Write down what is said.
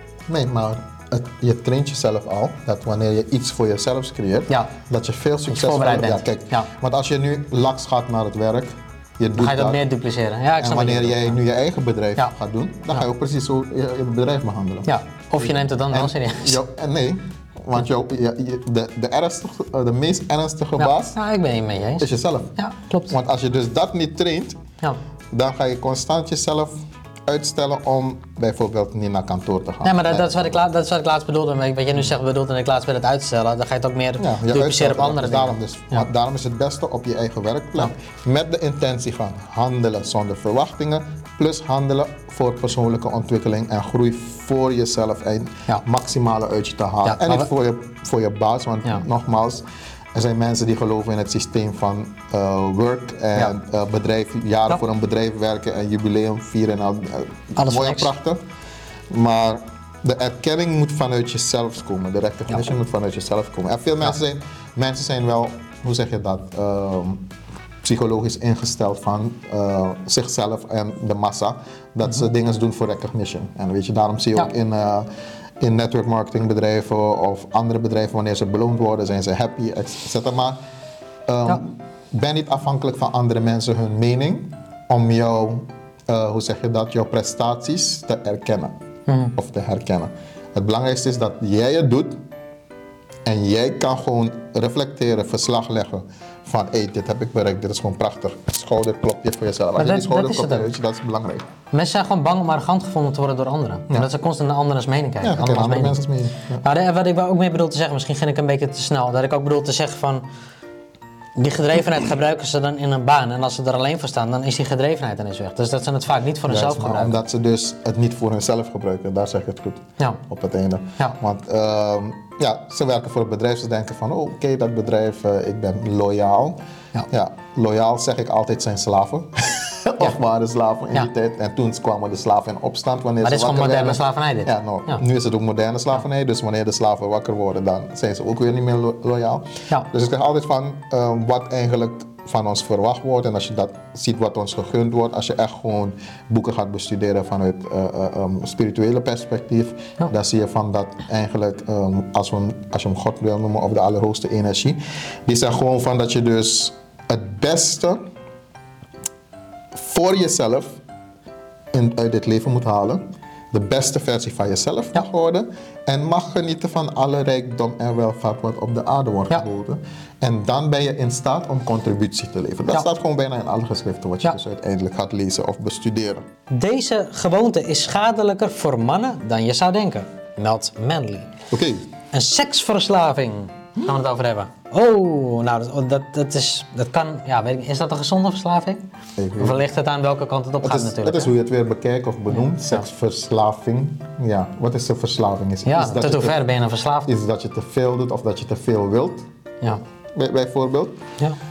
Nee, maar het, je traint jezelf al dat wanneer je iets voor jezelf creëert, Ja. dat je veel succes voorbereid bent. Ja, kijk, Ja. Want als je nu laks gaat naar het werk, je doet Dan ga je dat dat, meer dupliceren. Ja, ik en wanneer jij nu je eigen bedrijf gaat doen, dan ga je ook precies zo je, je bedrijf behandelen. Ja, of je neemt het dan wel serieus. nee, want jou, de, de, ernstige, eh, de meest ernstige Ja. baas ja, ik ben het met je eens. is jezelf. Ja, klopt. Want als je dus dat niet traint, Ja. dan ga je constant jezelf uitstellen om bijvoorbeeld niet naar kantoor te gaan. Nee, maar dat, dat, is wat ik, la- dat is wat ik laatst bedoelde. Wat jij nu zegt bedoelt en ik laatst wil het uitstellen, dan ga je het ook meer Ja, dupliceren op andere dingen. daarom, dus, Ja. want daarom is het beste op je eigen werkplek. Met de intentie van handelen zonder verwachtingen. Plus handelen voor persoonlijke ontwikkeling en groei voor jezelf. En maximale uit je te halen. En maar niet voor je, voor je baas. Want nogmaals, er zijn mensen die geloven in het systeem van eh, work. En Ja. eh, bedrijf, jaren Ja. voor een bedrijf werken en jubileum vieren. En al, eh, Alles mooi en prachtig. Maar de erkenning moet vanuit jezelf komen. De recognition moet vanuit jezelf komen. En veel mensen, zijn, mensen zijn wel, hoe zeg je dat, ehm, psychologisch ingesteld van zichzelf en de massa. Dat ze dingen doen voor recognition. En weet je, daarom zie je Mhm. Ook in, in network marketing bedrijven of andere bedrijven, wanneer ze beloond worden, zijn ze happy, et cetera. Maar ehm, Ja. ben niet afhankelijk van andere mensen hun mening om jouw, eh, hoe zeg je dat, jouw prestaties te erkennen Mhm. of te herkennen. Het belangrijkste is dat jij het doet en jij kan gewoon reflecteren, verslag leggen van hé, dit heb ik bereikt, dit is gewoon prachtig. Schouderklopje voor jezelf. Als je die dat is het schouderklopje, weet je, dat is belangrijk. Mensen zijn gewoon bang om arrogant gevonden te worden door anderen. Omdat ze constant naar anderes mening kijken. Ja, oké, andermans andere mening. mensen mee. Ja. De- wat ik ook meer bedoel te zeggen, misschien ging ik een beetje te snel. Dat ik ook bedoel te zeggen van, die gedrevenheid gebruiken ze dan in een baan. En als ze er alleen voor staan, dan is die gedrevenheid ineens weg. Dus dat ze het vaak niet voor hunzelf maar gebruiken. omdat ze dus het niet voor hunzelf gebruiken, daar zeg je het goed. Ja. Op het einde. Ja. Want ehm, ja, ze werken voor het bedrijf, ze denken van, oh, oké, dat bedrijf, eh, ik ben loyaal. Ja. Loyaal zeg ik altijd zijn slaven. of waren slaven in die tijd. En toen kwamen de slaven in opstand. Wanneer Maar ze dit is gewoon moderne werden. slavernij, dit. Ja, nou, nu is het ook moderne slavernij. Dus wanneer de slaven wakker worden, dan zijn ze ook weer niet meer lo- loyaal. Dus ik zeg altijd van ehm, wat eigenlijk van ons verwacht wordt. En als je dat ziet wat ons gegund wordt. Als je echt gewoon boeken gaat bestuderen vanuit ehm, spirituele perspectief. Ja. Dan zie je van dat eigenlijk, ehm, als, we, als je hem God wil noemen, of de allerhoogste energie. Die zegt gewoon van dat je dus het beste voor jezelf in, uit dit leven moet halen. De beste versie van jezelf mag worden. En mag genieten van alle rijkdom en welvaart wat op de aarde wordt Ja. geboden. En dan ben je in staat om contributie te leveren. Dat Ja. staat gewoon bijna in alle geschriften wat je Ja. dus uiteindelijk gaat lezen of bestuderen. Deze gewoonte is schadelijker voor mannen dan je zou denken, meldt Manly. Oké, Een seksverslaving gaan we het over hebben. Oh, nou, dat, dat, dat is, dat kan, ja, weet ik, is dat een gezonde verslaving? Ik weet Of ligt het aan welke kant het op het gaat is, natuurlijk? het is hè? hoe je het weer bekijkt of benoemt. Seksverslaving. Ja, wat is een verslaving? Is, Ja, is dat tot je hoe ver te, ben je dan verslaafd? is dat je te veel doet of dat je te veel wilt, Ja. bij- bijvoorbeeld. ja.